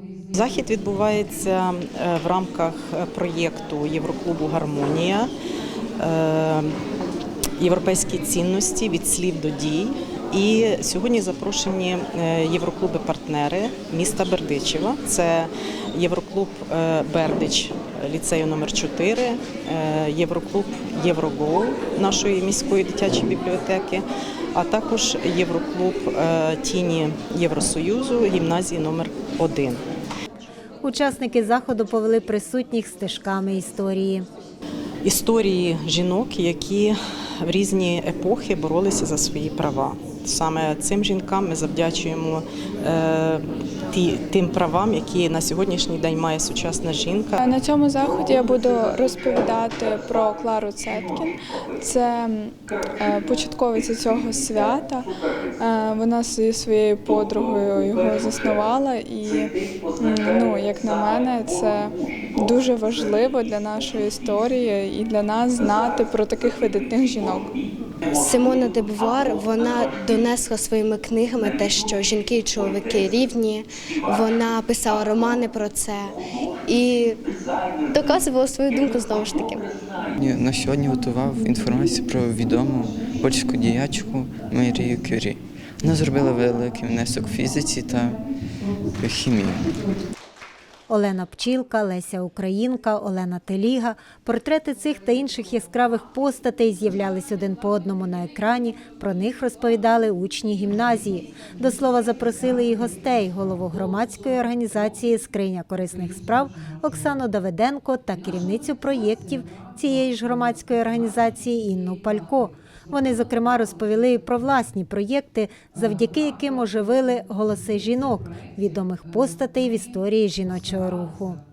Захід відбувається е, в рамках е, проєкту Євроклубу Гармонія. е, Європейські цінності від слів до дій. І сьогодні запрошені е, євроклуби-партнери міста Бердичева. Це Євроклуб е, Бердич ліцею номер 4 е, Євроклуб Єврогоу нашої міської дитячої бібліотеки, а також Євроклуб Тіні Євросоюзу гімназії номер 1 Учасники заходу повели присутніх стежками історії. історії жінок, які в різні епохи боролися за свої права. Саме цим жінкам ми завдячуємо е, тим правам, які на сьогоднішній день має сучасна жінка. На цьому заході я буду розповідати про Клару Цеткін. Це е, початковиця цього свята. Е, Вона зі своєю подругою його заснувала, і ну, як на мене, це дуже важливо для нашої історії і для нас знати про таких видатних жінок. Симона де Бувар вона донесла своїми книгами те, що жінки і чоловіки рівні. Вона писала романи про це і доказувала свою думку знову ж таки. На сьогодні готував інформацію про відому польську діячку Марію Кюрі. Вона зробила великий внесок в фізиці та хімії. Олена Пчілка, Леся Українка, Олена Теліга. Портрети цих та інших яскравих постатей з'являлись один по одному на екрані. Про них розповідали учні гімназії. До слова запросили і гостей, голову громадської організації Скриня корисних справ Оксану Давиденко та керівницю проєктів цієї ж громадської організації Інну Палько. Вони, зокрема, розповіли про власні проєкти, завдяки яким оживили голоси жінок, відомих постатей в історії жіночого руху.